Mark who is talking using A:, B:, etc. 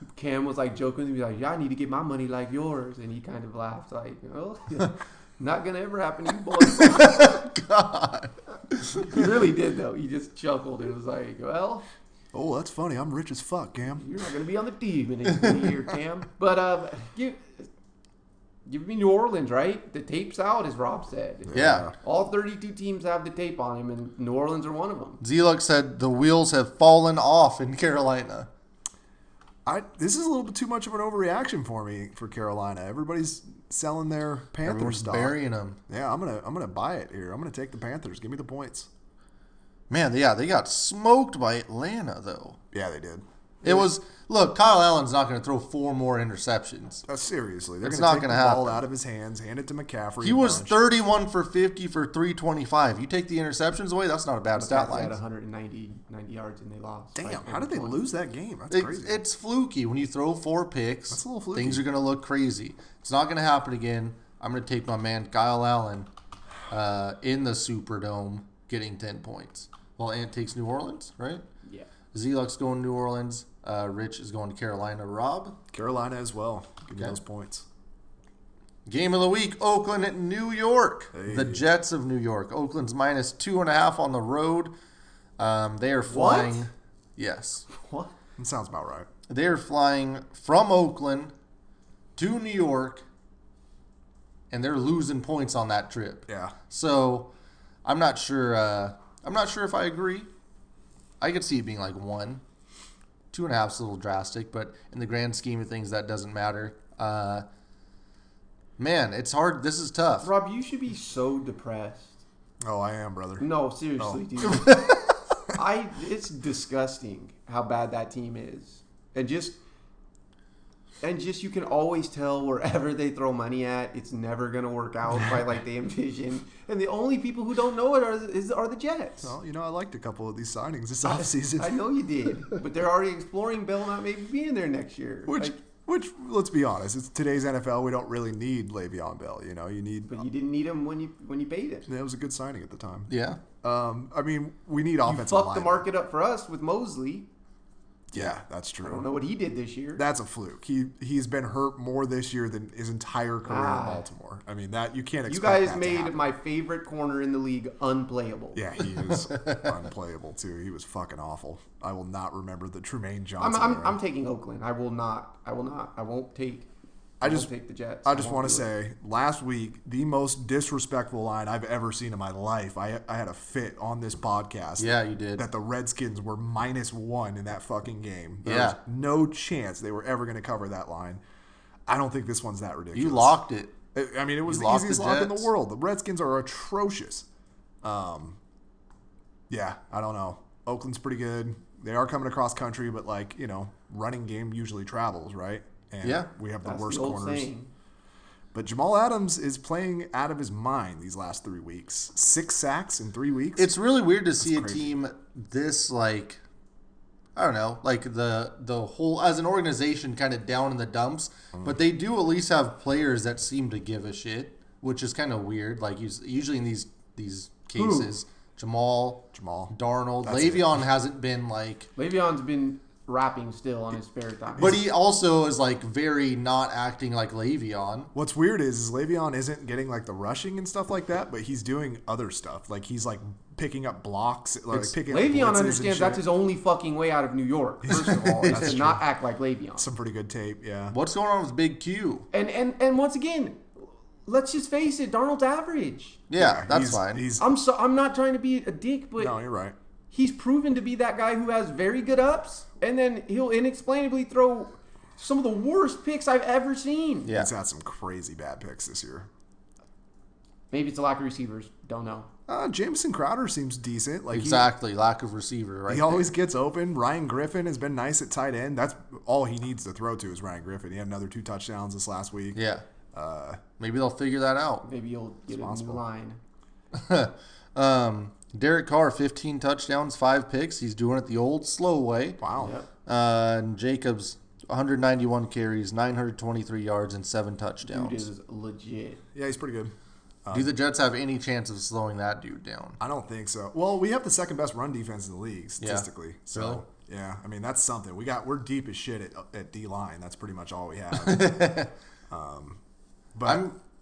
A: Cam was like joking. He was like, "Yeah, I need to get my money like yours," and he kind of laughed, like, "Oh, not gonna ever happen to you, boy."
B: God.
A: he really did though. He just chuckled. It was like, "Well,
C: oh, that's funny. I'm rich as fuck, Cam.
A: you're not gonna be on the team in a year, Cam." But uh, give, give me New Orleans, right? The tape's out, as Rob said.
B: Yeah.
A: All 32 teams have the tape on him, and New Orleans are one of them.
B: Zelok said the wheels have fallen off in Carolina.
C: I this is a little bit too much of an overreaction for me for Carolina. Everybody's selling their Panther
B: Everyone's
C: stock.
B: burying them.
C: Yeah, I'm gonna I'm gonna buy it here. I'm gonna take the Panthers. Give me the points.
B: Man, yeah, they got smoked by Atlanta, though.
C: Yeah, they did.
B: It was look. Kyle Allen's not going to throw four more interceptions.
C: Uh, seriously, they're
B: It's
C: gonna
B: not
C: take
B: gonna
C: the ball
B: happen.
C: out of his hands, hand it to McCaffrey.
B: He
C: a
B: was
C: bunch.
B: 31 for 50 for 325. You take the interceptions away, that's not a bad stat
A: They had
B: line.
A: 190 90 yards, and they lost. by
C: Damn, how
A: every
C: did they
A: point.
C: lose that game? That's
B: It's,
C: crazy.
B: it's fluky when you throw four picks.
C: That's a little fluky.
B: Things are going to look crazy. It's not going to happen again. I'm going to take my man Kyle Allen uh, in the Superdome, getting 10 points. Well, Ant takes New Orleans, right?
A: Yeah.
B: Zelux going to New Orleans. Uh, Rich is going to Carolina. Rob.
C: Carolina as well. Give me
B: Okay.
C: those points.
B: Game of the week: Oakland at New York. The
C: Hey.
B: Jets of New York. Oakland's minus two and a half on the road. Um, they are flying. Yes,
A: What?
C: That sounds about right.
B: they are flying from Oakland to New York, and they're losing points on that trip.
C: Yeah.
B: So, I'm not sure. Uh, I'm not sure if I agree. I could see it being like one, two and a half's a little drastic, but in the grand scheme of things, that doesn't matter. Uh, man, it's hard. This is tough.
A: Rob, you should be so depressed.
C: Oh, I am, brother.
A: No, seriously, dude. I it's disgusting how bad that team is. And just and just you can always tell wherever they throw money at, it's never gonna work out by like they envision. And the only people who don't know it are is, are the Jets.
C: Well, you know, I liked a couple of these signings this
A: I
C: offseason.
A: know you did, but they're already exploring Bell not maybe being there next year.
C: Which,
A: Like,
C: which, let's be honest, it's today's NFL. We don't really need Le'Veon Bell. You know, you need.
A: but you didn't need him when you when you paid it.
C: That was a good signing at the time.
B: Yeah.
C: Um, I mean, we need
A: You
C: offensive
A: fucked the
C: linemen.
A: market up for us with Mosley.
C: Yeah, that's
A: I don't
C: true.
A: know what he did this year.
C: That's a fluke. He he's been hurt more this year than his entire career
A: Ah.
C: in Baltimore. I mean, that you can't.
A: you
C: Expect
A: guys
C: that to
A: made
C: happen.
A: my favorite corner in the league unplayable.
C: Yeah, he is unplayable too. He was fucking awful. I will not remember the Tremaine
A: I'm,
C: Johnson.
A: I'm,
C: era.
A: I'm taking Oakland. I will not. I will not. I won't take.
C: I
A: I
C: just-
A: just take the Jets.
C: I just
A: won't
C: want to
A: do it.
C: say, last week, the most disrespectful line I've ever seen in my life. I, I had a fit on this podcast.
B: Yeah, you did.
C: That the Redskins were minus one in that fucking game. There
B: Yeah.
C: was no chance they were ever going to cover that line. I don't think this one's that ridiculous.
B: You locked it.
C: I- I mean, it was
B: you
C: the
B: locked
C: easiest
B: the
C: lock in the
B: Jets.
C: world. The Redskins are atrocious. Um, yeah, I don't know. Oakland's pretty good. They are coming across country, but like you know, running game usually travels, right? And
B: Yeah.
C: we have the
A: That's
C: worst
A: the old
C: corners.
A: saying.
C: But Jamal Adams is playing out of his mind these last three weeks. Six sacks in three weeks.
B: It's really weird to see a
C: crazy.
B: team this like I don't know, like the the whole as an organization kind of down in the dumps,
C: Mm-hmm.
B: but they do at least have players that seem to give a shit, which is kind of weird. Like us- usually in these these cases, Jamal,
C: Jamal.
B: Darnold,
C: That's it.
B: Le'Veon hasn't been like
A: Le'Veon's been rapping still on his spare time.
B: but he also is like very not acting like Le'Veon.
C: What's weird is, is Le'Veon isn't getting like the rushing and stuff like that, but he's doing other stuff. Like he's like picking up blocks, like
B: It's-
C: picking. up blitzes
A: Le'Veon
C: and
A: understands
C: shit.
A: that's his only fucking way out of New York. First of all, is
C: That's
A: to
C: true.
A: not act like Le'Veon.
C: some pretty good tape. Yeah,
B: What's going on with Big Q?
A: And and and once again, let's just face it, Darnold's average.
B: Yeah, that's
C: he's,
B: fine.
C: He's
A: I'm so I'm not trying to be a dick, but
C: no, you're right.
A: he's proven to be that guy who has very good ups, and then he'll inexplicably throw some of the worst picks I've ever seen.
B: yeah.
C: He's had some crazy bad picks this year.
A: Maybe it's a lack of receivers. Don't know.
C: Uh, Jameson Crowder seems decent. Like he-
B: Exactly, lack of receiver, right?
C: He always gets open. Ryan Griffin has been nice at tight end. That's all he needs to throw to is Ryan Griffin. He had another two touchdowns this last week.
B: Yeah.
C: Uh,
B: Maybe they'll figure that out.
A: Maybe you'll get a new
C: possible.
A: line.
B: Um, Derek Carr, 15 touchdowns, five picks. He's doing it the old slow way.
C: wow.
A: Yep.
B: Uh, and Jacobs, 191 carries, 923 yards, and seven
A: Dude
B: touchdowns.
A: is legit.
C: Yeah, he's pretty good.
B: Do the Jets have any chance of slowing that dude down?
C: I don't think so. Well, we have the second best run defense in the league statistically. So
B: Really?
C: yeah, I mean that's something. We got we're deep as shit at, at D line. That's pretty much all we have. um, but
B: I'm